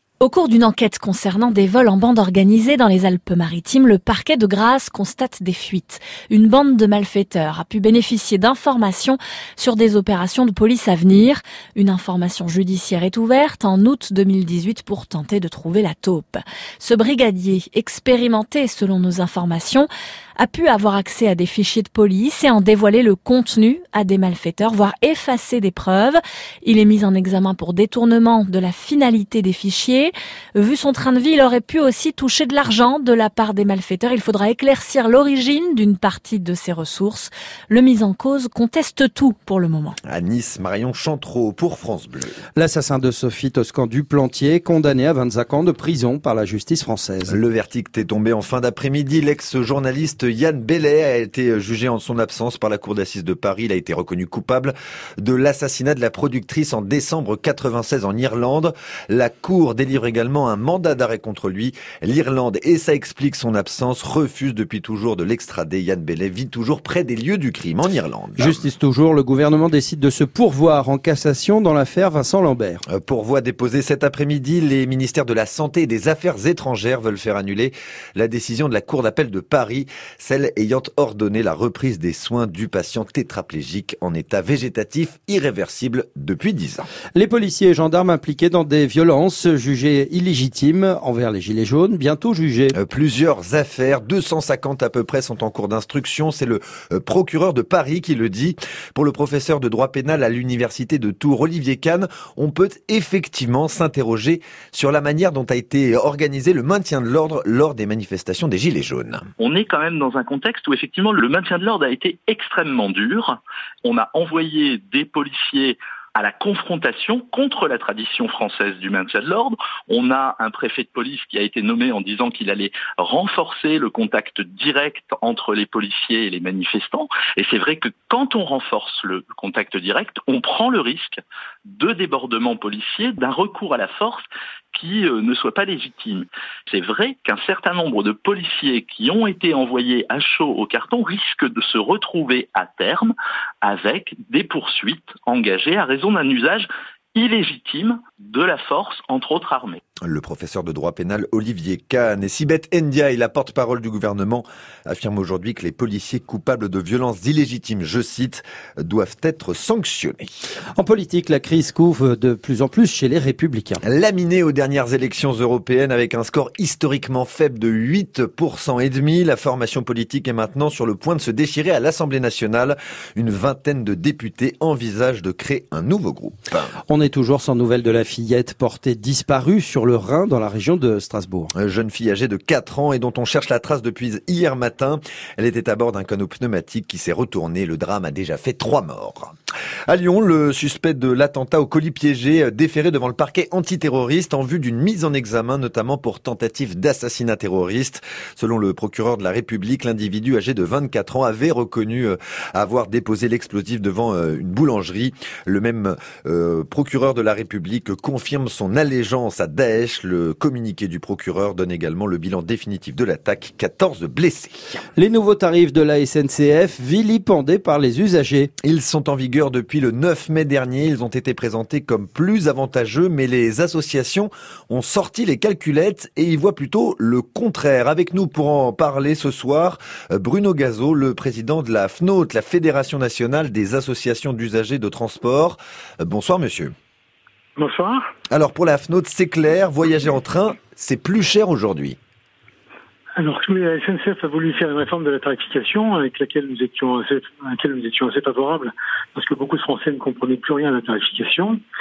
Au cours d'une enquête concernant des vols en bande organisée dans les Alpes-Maritimes, le parquet de Grasse constate des fuites. Une bande de malfaiteurs a pu bénéficier d'informations sur des opérations de police à venir. Une information judiciaire est ouverte en août 2018 pour tenter de trouver la taupe. Ce brigadier, expérimenté selon nos informations, a pu avoir accès à des fichiers de police et en dévoiler le contenu à des malfaiteurs, voire effacer des preuves. Il est mis en examen pour détournement de la finalité des fichiers. Vu son train de vie, il aurait pu aussi toucher de l'argent de la part des malfaiteurs. Il faudra éclaircir l'origine d'une partie de ses ressources. Le mis en cause conteste tout pour le moment. À Nice, Marion Chantreau pour France Bleu. L'assassin de Sophie Toscan du Plantier, condamné à 25 ans de prison par la justice française. Le verdict est tombé en fin d'après-midi. L'ex-journaliste Yann Bellet a été jugé en son absence par la cour d'assises de Paris. Il a été reconnu coupable de l'assassinat de la productrice en décembre 96 en Irlande. La cour délivre également un mandat d'arrêt contre lui. L'Irlande, et ça explique son absence, refuse depuis toujours de l'extrader. Yann Bellet vit toujours près des lieux du crime en Irlande. Justice toujours, le gouvernement décide de se pourvoir en cassation dans l'affaire Vincent Lambert. Euh, pourvoi déposé cet après-midi, les ministères de la Santé et des Affaires étrangères veulent faire annuler la décision de la Cour d'appel de Paris celle ayant ordonné la reprise des soins du patient tétraplégique en état végétatif irréversible depuis 10 ans. Les policiers et gendarmes impliqués dans des violences jugées illégitimes envers les Gilets jaunes, bientôt jugés. Euh, plusieurs affaires, 250 à peu près, sont en cours d'instruction. C'est le euh, procureur de Paris qui le dit. Pour le professeur de droit pénal à l'université de Tours, Olivier Kahn, on peut effectivement s'interroger sur la manière dont a été organisé le maintien de l'ordre lors des manifestations des Gilets jaunes. On est quand même dans un contexte où effectivement le maintien de l'ordre a été extrêmement dur. On a envoyé des policiers à la confrontation contre la tradition française du maintien de l'ordre. On a un préfet de police qui a été nommé en disant qu'il allait renforcer le contact direct entre les policiers et les manifestants. Et c'est vrai que quand on renforce le contact direct, on prend le risque de débordements policiers, d'un recours à la force qui euh, ne soit pas légitime. C'est vrai qu'un certain nombre de policiers qui ont été envoyés à chaud au carton risquent de se retrouver à terme avec des poursuites engagées à raison d'un usage illégitime de la force, entre autres armées. Le professeur de droit pénal Olivier Kahn et Sibeth Ndiaye, la porte-parole du gouvernement, affirme aujourd'hui que les policiers coupables de violences illégitimes, je cite, doivent être sanctionnés. En politique, la crise couvre de plus en plus chez les républicains. Laminé aux dernières élections européennes avec un score historiquement faible de 8% et demi, la formation politique est maintenant sur le point de se déchirer à l'Assemblée nationale. Une vingtaine de députés envisagent de créer un nouveau groupe. On est toujours sans nouvelles de la fillette portée disparue sur le Rhin dans la région de Strasbourg. Jeune fille âgée de 4 ans et dont on cherche la trace depuis hier matin. Elle était à bord d'un canot pneumatique qui s'est retourné. Le drame a déjà fait trois morts. À Lyon, le suspect de l'attentat au colis piégé déféré devant le parquet antiterroriste en vue d'une mise en examen notamment pour tentative d'assassinat terroriste. Selon le procureur de la République, l'individu âgé de 24 ans avait reconnu euh, avoir déposé l'explosif devant euh, une boulangerie. Le même euh, procureur de la République confirme son allégeance à Daesh. Le communiqué du procureur donne également le bilan définitif de l'attaque, 14 blessés. Les nouveaux tarifs de la SNCF vilipendés par les usagers. Ils sont en vigueur depuis le 9 mai dernier. Ils ont été présentés comme plus avantageux, mais les associations ont sorti les calculettes et y voient plutôt le contraire. Avec nous pour en parler ce soir, Bruno Gazo, le président de la FNOT, la Fédération nationale des associations d'usagers de transport. Bonsoir monsieur. Bonsoir. Alors pour la FNOT, c'est clair, voyager en train, c'est plus cher aujourd'hui. Alors, la SNCF a voulu faire une réforme de la tarification avec laquelle nous étions assez, laquelle nous étions assez favorables, parce que beaucoup de Français ne comprenaient plus rien à la tarification.